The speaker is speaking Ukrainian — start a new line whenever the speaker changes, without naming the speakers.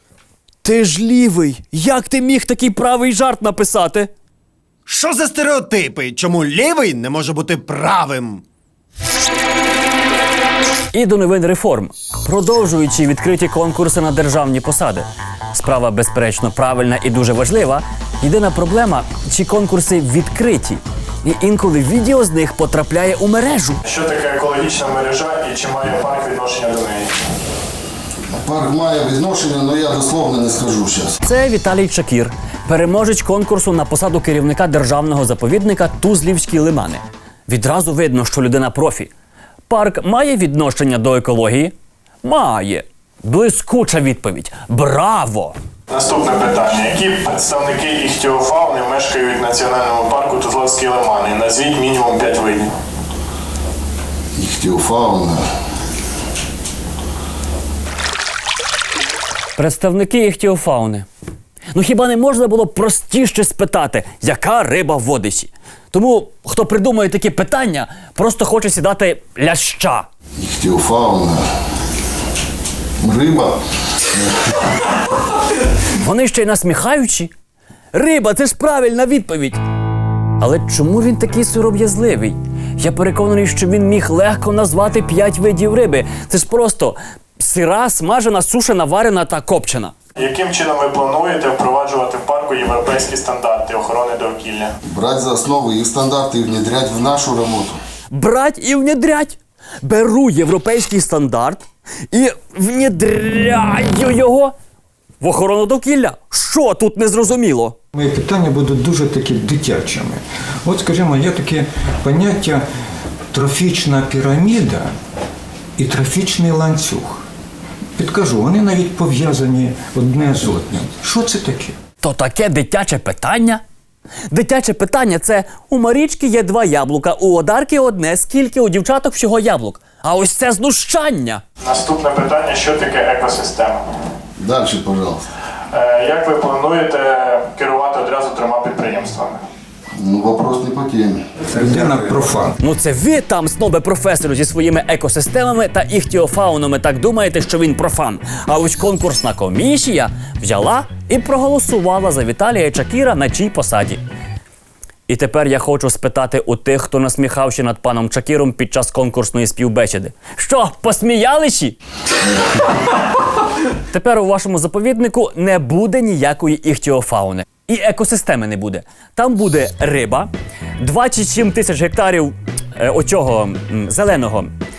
Ти ж лівий. Як ти міг такий правий жарт написати?
Що за стереотипи? Чому лівий не може бути правим?
І до новин реформ, продовжуючи відкриті конкурси на державні посади. Справа, безперечно, правильна і дуже важлива. Єдина проблема, чи конкурси відкриті. І інколи відео з них потрапляє у мережу.
Що таке екологічна мережа і чи має парк відношення до неї?
Парк має відношення, але я дословно не скажу зараз.
Це Віталій Чакір, переможець конкурсу на посаду керівника державного заповідника Тузлівські лимани. Відразу видно, що людина профі. Парк має відношення до екології? Має. Блискуча відповідь. Браво!
Наступне питання: які представники іхтіофауни мешкають в національному парку Тузловські лимани? Назвіть мінімум 5 видів.
Іхтіофауна.
Представники іхтіофауни. Ну хіба не можна було простіше спитати, яка риба в Одесі? Тому, хто придумує такі питання, просто хоче сідати ляща.
Іхтіофауна. Риба.
Вони ще й насміхаючі. Риба, це ж правильна відповідь. Але чому він такий сором'язливий? Я переконаний, що він міг легко назвати п'ять видів риби. Це ж просто сира, смажена, сушена, варена та копчена.
Яким чином ви плануєте впроваджувати в парку європейські стандарти охорони довкілля?
Брати за основу їх стандарти і внедрять в нашу роботу.
Брать і внедрять. Беру європейський стандарт і внедряю його В охорону довкілля? Що тут незрозуміло?
Мої питання будуть дуже такі дитячими. От, скажімо, є таке поняття трофічна піраміда і трофічний ланцюг. Підкажу, вони навіть пов'язані одне з одним. Що це таке?
То таке дитяче питання? Дитяче питання це у Марічки є два яблука, у Одарки одне, скільки у дівчаток всього яблук. А ось це знущання.
Наступне питання: що таке екосистема?
Дальше, пожалуйста.
Е, Як ви плануєте керувати одразу трьома підприємствами?
Ну, вопрос не по теме.
Людина профан.
Ну це ви там, снобе професору, зі своїми екосистемами та іхтіофаунами так думаєте, що він профан. А ось конкурсна комісія взяла і проголосувала за Віталія Чакіра на чій посаді. І тепер я хочу спитати у тих, хто насміхався над паном Чакіром під час конкурсної співбесіди. Що, посміялися? Тепер у вашому заповіднику не буде ніякої іхтіофауни. І екосистеми не буде. Там буде риба, 27 тисяч гектарів е, оцього м, зеленого,